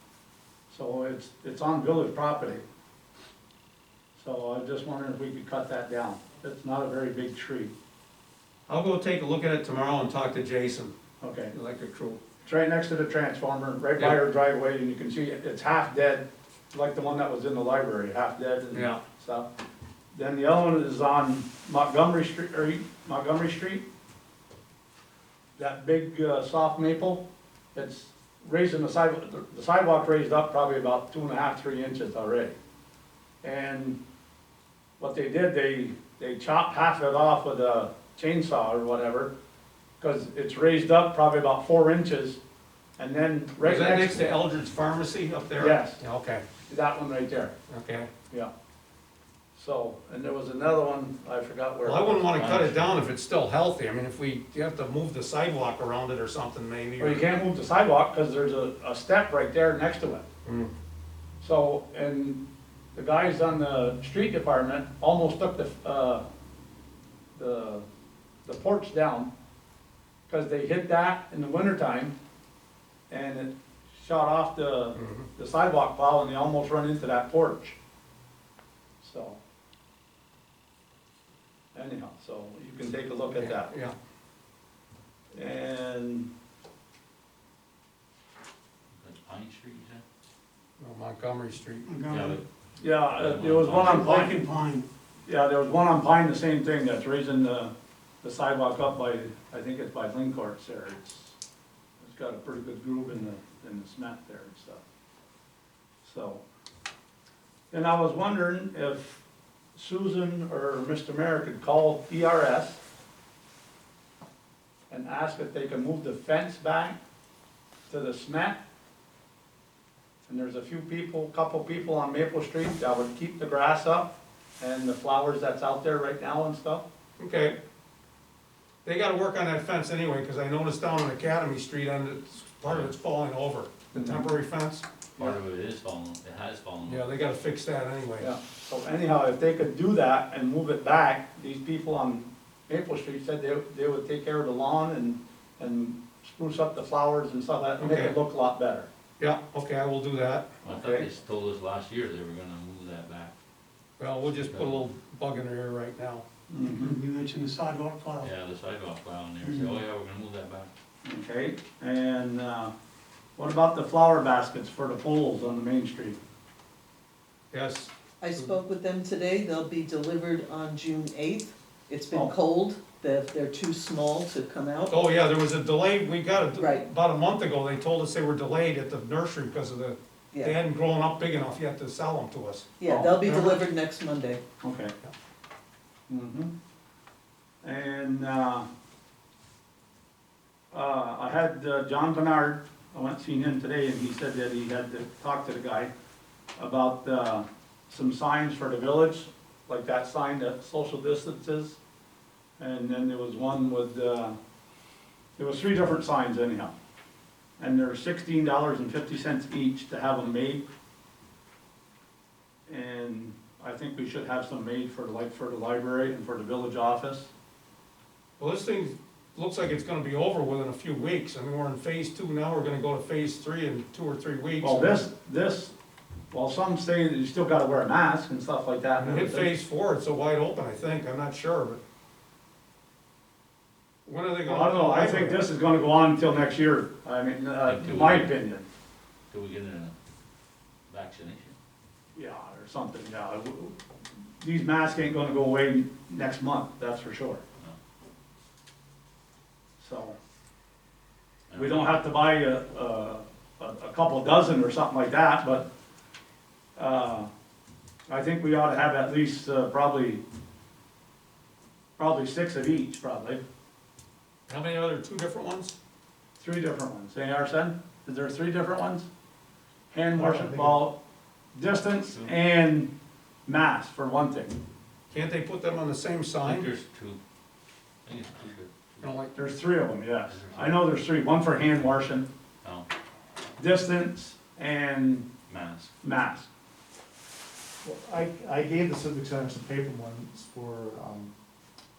So it's, it's on village property. So I was just wondering if we could cut that down. It's not a very big tree. I'll go take a look at it tomorrow and talk to Jason, Okay. the electric crew. It's right next to the transformer, right by her driveway, and you can see it, it's half dead, like the one that was in the library, half dead and Yeah, stuff. Then the other one is on Montgomery Street, or Montgomery Street. That big, uh, soft maple, it's raising the sidewalk, the sidewalk raised up probably about two and a half, three inches already. And what they did, they, they chopped half of it off with a chainsaw or whatever, cause it's raised up probably about four inches, and then right is that next, next to Eldred's Pharmacy up there? Yes. Yeah, Okay, that one right there. okay. Yeah. So, and there was another one, I forgot where. Well, I wouldn't wanna cut it down if it's still healthy, I mean, if we, you have to move the sidewalk around it or something maybe. Well, or- you can't move the sidewalk because there's a, a step right there next to it. Mm. So, and the guys on the street department almost took the, uh, the, the porch down because they hit that in the wintertime and it shot off the, Mhm. the sidewalk pile and they almost run into that porch. So. Anyhow, so you can take a look at that. Yeah, And That's Pine Street, you said? well, Oh, Montgomery Street. Yeah, Yeah, uh, there was one on Like Pine, in Pine, yeah, there was one on Pine, the same thing, that's raising the, the sidewalk up by, I think it's by Linkarts there, it's, it's got a pretty good groove in the, in the cement there and stuff. So, and I was wondering if Susan or Mr. Mayor could call ERS and ask if they can move the fence back to the cement. And there's a few people, couple people on Maple Street that would keep the grass up and the flowers that's out there right now and stuff. Okay. They gotta work on that fence anyway, cause I noticed down on Academy Street, and it's, part of it's falling over, the Mm-hmm. temporary fence. Part of it is falling, it has fallen. Yeah, they gotta fix that anyway. Yeah, so anyhow, if they could do that and move it back, these people on Maple Street said they, they would take care of the lawn and, and spruce up the flowers and stuff like that, and make it Okay. look a lot better. Yeah, okay, I will do that. I thought they told us last year they were gonna move that back. Well, we'll just put a little bug in her ear right now. you mentioned the sidewalk pile. Yeah, the sidewalk plow in there, say, oh yeah, we're gonna move that back. Okay, and, uh, what about the flower baskets for the poles on the main street? Yes, I spoke with them today, they'll be delivered on June eighth. It's Oh. been cold, they're, they're too small to come out. oh yeah, there was a delay, we got it, Right. about a month ago, they told us they were delayed at the nursery because of the, they Yeah, hadn't grown up big enough yet to sell them to us. yeah, they'll be Oh. delivered next Monday. Okay. Mm-hmm. And, uh, uh, I had uh, John Bernard, I went and seen him today, and he said that he had to talk to the guy about, uh, some signs for the village, like that sign that social distances. And then there was one with, uh, there was three different signs anyhow. And they're sixteen dollars and fifty cents each to have them made. And I think we should have some made for like for the library and for the village office. Well, this thing looks like it's gonna be over within a few weeks, I mean, we're in phase two now, we're gonna go to phase three in two or three weeks. Well, this, this, well, some say that you still gotta wear a mask and stuff like that. When we hit phase four, it's a wide open, I think, I'm not sure, but. When are they Well, gonna? I don't know, I think this is gonna go on until next year, I mean, uh, in my opinion. Till we get a vaccination. Yeah, or something, yeah. These masks ain't gonna go away next month, that's for sure. No. So, I we don't have to buy a, a, a a couple dozen or something like that, but, uh, I think we ought to have at least, uh, probably, probably six of each, probably, How many other, two different ones? three different ones. Any Arson, is there three different ones? Hand I don't washing think- ball, distance and mass for one thing. Can't they put them on the same I think sign? there's two. I think it's two You know, good. like, There's three of them, yes. I know there's three, one for hand washing, No, distance and mask. mass. Well, I, I gave the civic center some paper ones for, um,